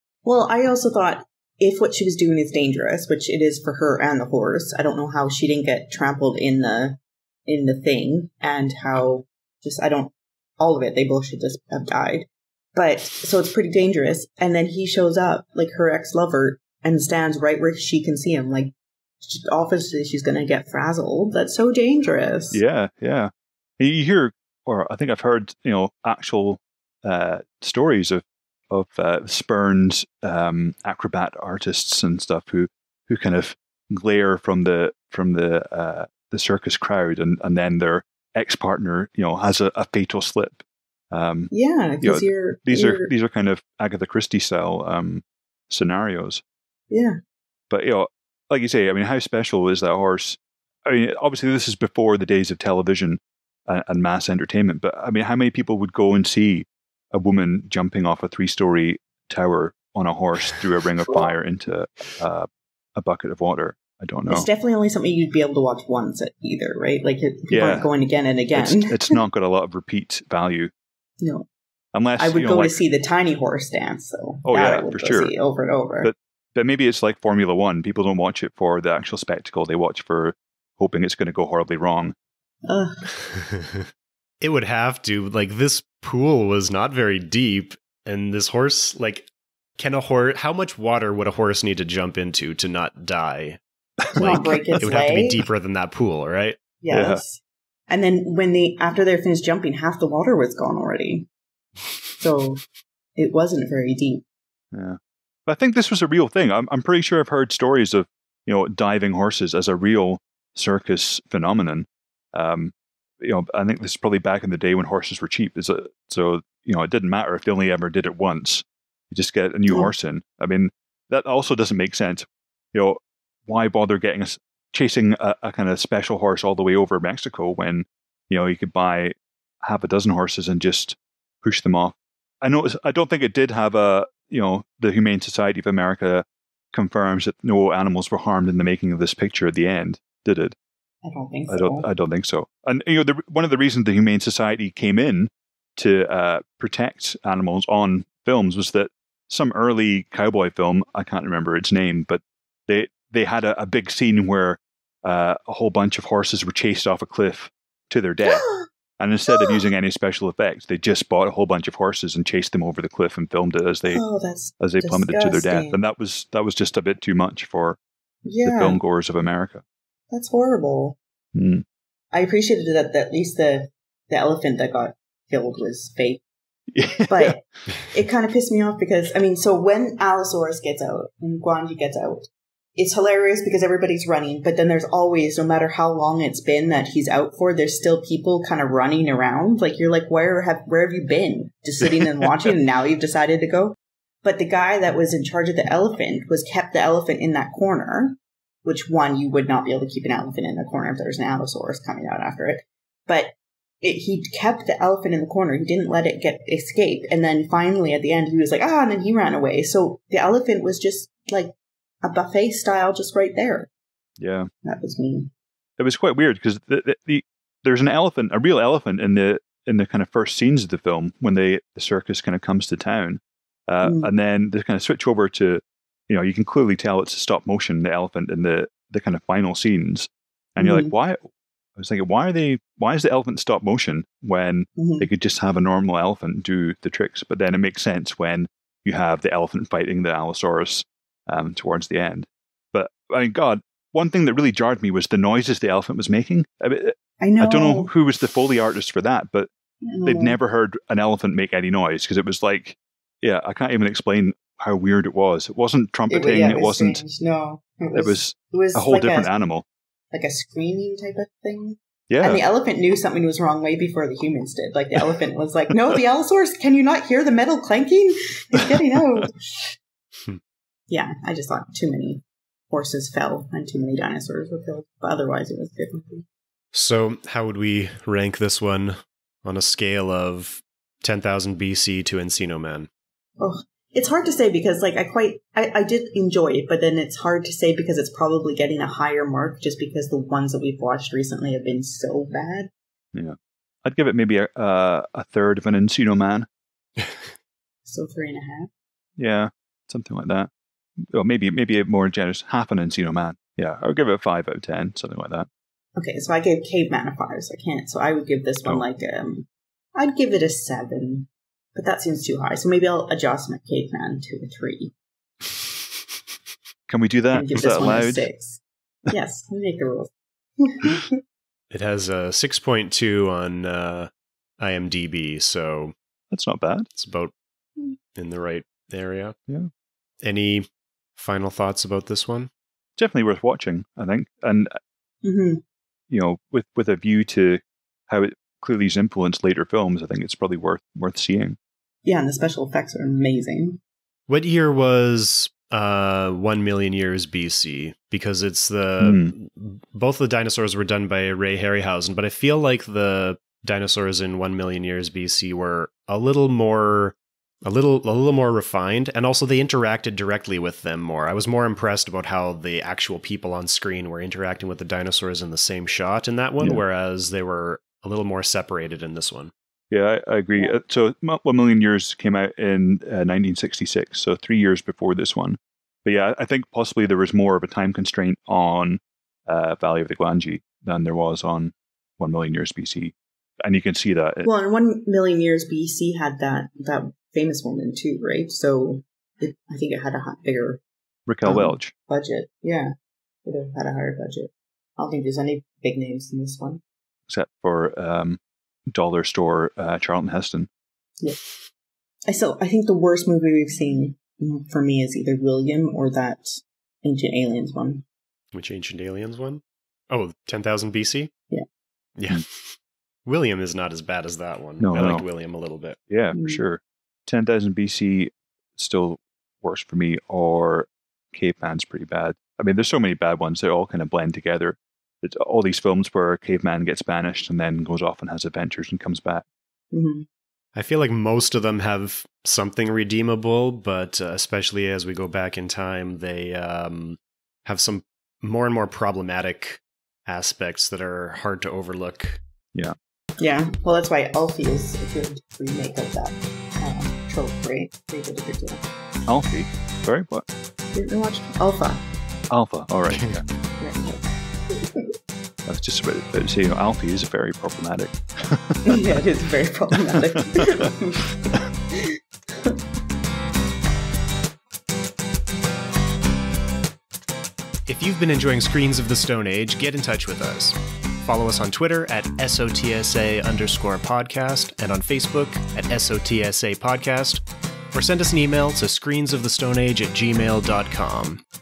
Well, I also thought if what she was doing is dangerous, which it is for her and the horse, I don't know how she didn't get trampled in the in the thing, and how just I don't all of it. They both should just have died. But so it's pretty dangerous. And then he shows up, like her ex lover, and stands right where she can see him. Like obviously she's gonna get frazzled. That's so dangerous. Yeah, yeah. You hear, or I think I've heard, you know, actual uh, stories of of uh, spurned um, acrobat artists and stuff who who kind of glare from the from the uh, the circus crowd, and and then their ex partner, you know, has a, a fatal slip. Um, Yeah, because You you're these you're, are these are kind of Agatha Christie style um, scenarios. yeah. But you know, like you say, I mean, how special is that horse? I mean, obviously, this is before the days of television and, and mass entertainment. But I mean, how many people would go and see a woman jumping off a three-story tower on a horse through a ring of fire into uh, a bucket of water. I don't know. It's definitely only something you'd be able to watch once at either, right? Like people Yeah. aren't going again and again. It's, it's not got a lot of repeat value no, unless I would you know, go like, to see the tiny horse dance, though. Oh, That yeah, I would for go sure. see over and over. But- but maybe it's like Formula One. People don't watch it for the actual spectacle; they watch for hoping it's going to go horribly wrong. Ugh. it would have to. Like this pool was not very deep, and this horse, like, can a horse? How much water would a horse need to jump into to not die? To not break its it would have to be deeper than that pool, right? Yes. And then when they after they're finished jumping, half the water was gone already. So it wasn't very deep. Yeah, but I think this was a real thing. I'm I'm pretty sure I've heard stories of you know diving horses as a real circus phenomenon. Um, you know, I think this is probably back in the day when horses were cheap. Is it, so you know it didn't matter if they only ever did it once. You just get a new Oh. horse in. I mean, that also doesn't make sense. You know, why bother getting chasing a, a kind of special horse all the way over Mexico when you know you could buy half a dozen horses and just push them off. I know. I don't think it did have a. You know, the Humane Society of America confirms that no animals were harmed in the making of this picture at the end. Did it? I don't think so. I don't. I don't think so. And you know, the, one of the reasons the Humane Society came in to uh, protect animals on films was that some early cowboy film, I can't remember its name, but they they had a, a big scene where uh, a whole bunch of horses were chased off a cliff to their death. And instead of using any special effects, they just bought a whole bunch of horses and chased them over the cliff and filmed it as they oh, as they plummeted to their death. And that was that was just a bit too much for the film goers of America. That's horrible. Mm. I appreciated that, that at least the the elephant that got killed was fake. But it kind of pissed me off because I mean, so when Allosaurus gets out and Gwangi gets out, it's hilarious because everybody's running, but then there's always, no matter how long it's been that he's out for, there's still people kind of running around. Like you're like, where have where have you been? Just sitting and watching, and now you've decided to go. But the guy that was in charge of the elephant was kept the elephant in that corner, which one you would not be able to keep an elephant in the corner if there's an Allosaurus coming out after it. But it, he kept the elephant in the corner. He didn't let it get escape. And then finally at the end, he was like, ah, and then he ran away. So the elephant was just like a buffet style, just right there. yeah. That was me. it was quite weird because the, the, the there's an elephant, a real elephant in the in the kind of first scenes of the film when they the circus kind of comes to town, uh, Mm. and then they kind of switch over to, you know, you can clearly tell it's a stop motion the elephant in the the kind of final scenes, and you're like, Mhm. why? I was thinking, why are they? Why is the elephant stop motion when Mhm. they could just have a normal elephant do the tricks? But then it makes sense when you have the elephant fighting the Allosaurus um, towards the end. But I mean, God, one thing that really jarred me was the noises the elephant was making. I, mean, I know. I don't know who was the Foley artist for that, but they'd never heard an elephant make any noise because it was like, yeah, I can't even explain how weird it was. It wasn't It, trumpeting. yeah, It, was not strange. No, it It was it was a whole like different a, animal. like a screaming type of thing. Yeah, And the elephant knew something was wrong way before the humans did. Like the elephant was like, "No, the Allosaurus, can you not hear the metal clanking? It's getting out." Hmm. yeah, I just thought too many horses fell and too many dinosaurs were killed. But otherwise, it was good movie. So, how would we rank this one on a scale of 10,000 BC to Encino Man? Oh, it's hard to say because like I quite I, I did enjoy it, but then it's hard to say because it's probably getting a higher mark just because the ones that we've watched recently have been so bad. Yeah, I'd give it maybe a, uh, a third of an Encino Man. So three and a half. Yeah, something like that. Or maybe maybe a more generous half an Encino Man. Yeah, I would give it a five out of ten, something like that. Okay, so I gave Caveman a five, so I can't. So I would give this one Oh. like um, I'd give it a seven, but that seems too high. So maybe I'll adjust my Caveman to a three Can we do that? and give Is this that allowed? six. yes, we make the rules. It has a 6.2 on uh, IMDb, so That's not bad. it's about in the right area. Yeah. Any final thoughts about this one? Definitely worth watching, I think. And hmm you know, with with a view to how it clearly has influenced later films, I think it's probably worth worth seeing. Yeah, and the special effects are amazing. What year was uh 1 million years BC? Because it's the Hmm. both the dinosaurs were done by Ray Harryhausen, but I feel like the dinosaurs in 1 million years BC were a little more a little a little more refined and also they interacted directly with them more i was more impressed about how the actual people on screen were interacting with the dinosaurs in the same shot in that one Yeah. whereas they were a little more separated in this one Yeah, I, I agree. Uh, So, One Million Years came out in uh, 1966, so three years before this one. But yeah, I think possibly there was more of a time constraint on uh, Valley of the Gwangi than there was on One Million Years BC, and you can see that. It, Well, in one million years, BC had that that famous woman too, right? So it, I think it had a bigger Raquel um, Welch. budget. Yeah, would have had a higher budget. I don't think there's any big names in this one. except for um, Dollar Store uh, Charlton Heston. Yeah. I still, I think the worst movie we've seen mm, for me is either William or that Ancient Aliens one. which ancient aliens one? Oh, 10,000 bc Yeah. yeah william is not as bad as that one No, i no. liked william a little bit Yeah, for Mm. sure. 10,000 BC still works for me, or Caveman's pretty bad. I mean, there's so many bad ones, they all kind of blend together. It's all these films where a Caveman gets banished and then goes off and has adventures and comes back. hmm I feel like most of them have something redeemable, but uh, especially as we go back in time, they um, have some more and more problematic aspects that are hard to overlook. Yeah, Yeah. well, that's why Alfie is a good remake of that um, trope, right? They did a good job. Alfie. Sorry, what? You didn't watch Alpha? Alpha. All right. Yeah. Right. I was just about about to say, you know, Alfie is very problematic. yeah, it is very problematic. If you've been enjoying Screens of the Stone Age, get in touch with us. Follow us on Twitter at SOTSA underscore podcast and on Facebook at SOTSA podcast, or send us an email to screensofthestoneage at gmail.com.